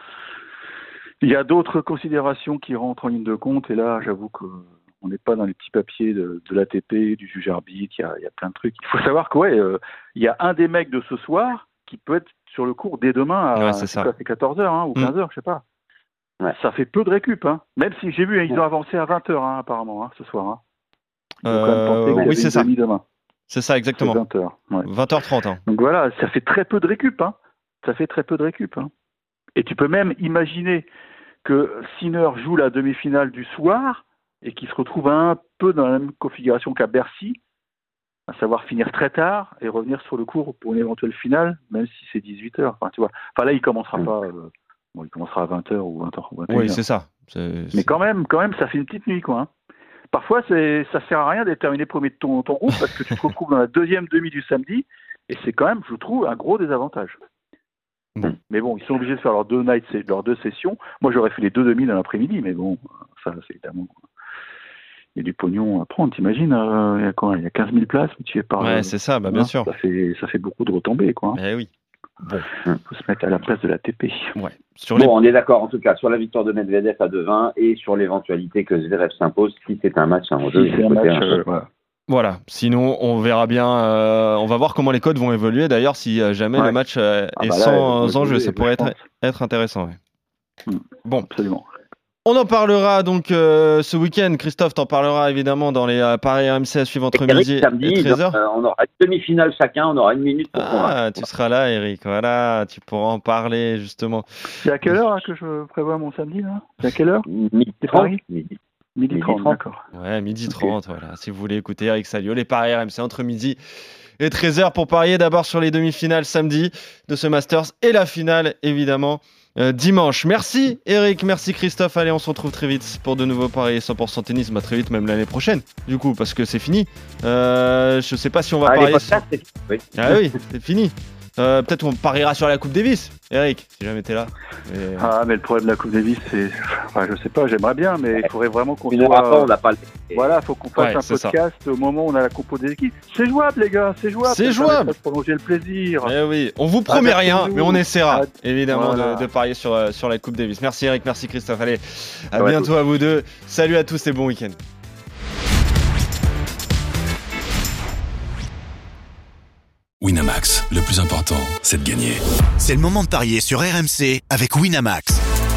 Il y a d'autres considérations qui rentrent en ligne de compte, et là, j'avoue que on n'est pas dans les petits papiers de, de l'ATP, du juge arbitre. Il y a, il y a plein de trucs. Il faut savoir que ouais, euh, il y a un des mecs de ce soir qui peut être sur le cours dès demain à Ouais, c'est ça. quoi, c'est 14 h hein, ou Mm. 15 h je sais pas. Ouais. Ça fait peu de récup, hein. Même si j'ai vu, hein, ils ont avancé à 20 h hein, apparemment, hein, ce soir. Hein. Ils ont quand même pensé Euh, oui, c'est ça. demain. C'est ça, exactement. 20 h Ouais. 20h30. hein. Donc voilà, ça fait très peu de récup. Hein. Ça fait très peu de récup. Hein. Et tu peux même imaginer que Sinner joue la demi-finale du soir et qu'il se retrouve un peu dans la même configuration qu'à Bercy, à savoir finir très tard et revenir sur le cours pour une éventuelle finale, même si c'est 18 heures. Enfin, tu vois. Enfin là, il commencera Mm. pas. euh, bon, il commencera à 20 h ou 20 h ou 21 Oui, c'est ça. Mais quand même, quand même, ça fait une petite nuit, quoi. hein. Parfois, ça sert à rien d'être terminé premier de ton, ton groupe parce que tu te retrouves dans la deuxième demi du samedi et c'est quand même, je trouve, un gros désavantage. Bon. Mais bon, ils sont obligés de faire leurs deux nights, leurs deux sessions. Moi, j'aurais fait les deux demi dans l'après-midi, mais bon, ça, c'est évidemment. Il y a du pognon à prendre, t'imagines euh, Il y a quoi Il y a 15 000 places, mais tu es par. Ouais, c'est ça, bah, bien hein, sûr. Ça fait, ça fait beaucoup de retombées, quoi. Eh oui. Il faut se mettre à la place de la TP. Ouais. Sur les... Bon, on est d'accord en tout cas sur la victoire de Medvedev à 2-20 et sur l'éventualité que Zverev s'impose si c'est un match à Si 1-2. c'est un côté match, un. euh, voilà. Voilà. Sinon, on verra bien. euh, on va voir comment les codes vont évoluer. D'ailleurs, si euh, jamais Ouais. le match euh, Ah est bah là, sans enjeu, ça pourrait être, être intéressant. ouais. Mm. Bon, Absolument. On en parlera donc euh, ce week-end. Christophe t'en parlera évidemment dans les euh, paris RMC à suivre entre Eric, midi samedi, et 13h. euh, on aura une demi-finale chacun, on aura une minute pour. Ah, tu seras là, Eric. Voilà, tu pourras en parler justement. C'est à quelle heure hein, que je prévois mon samedi là? C'est à quelle heure? Midi C'est 30, Paris? Midi. Midi Midi 30, 30. d'accord. Ouais, midi Ok. 30, voilà. Si vous voulez écouter Eric Salio, les paris RMC entre midi et 13h pour parier d'abord sur les demi-finales samedi de ce Masters et la finale évidemment euh, dimanche. Merci Eric, merci Christophe. Allez, on se retrouve très vite pour de nouveaux paris 100% tennis, bah, très vite même l'année prochaine du coup parce que c'est fini. Euh, je sais pas si on va Ah, podcasts, oui. Ah oui, c'est fini. Euh, Peut-être on pariera sur la Coupe Davis, Eric, si jamais t'es là. Mais- Ah, mais le problème de la Coupe Davis, c'est. Enfin, je sais pas, j'aimerais bien, mais il faudrait vraiment qu'on après, on soit. n'a pas le. Voilà, faut qu'on fasse Ouais, un c'est ça. podcast au moment où on a la compo des équipes. C'est jouable, les gars, c'est jouable. C'est jouable. prolonger le plaisir. Eh oui, on vous promet Ah, rien, mais on essaiera Ah, évidemment voilà. de, de parier sur, euh, sur la Coupe Davis. Merci Eric, merci Christophe. Allez, à Ouais, bientôt à vous deux. Salut à tous et bon week-end. Winamax, le plus important, c'est de gagner. C'est le moment de parier sur RMC avec Winamax.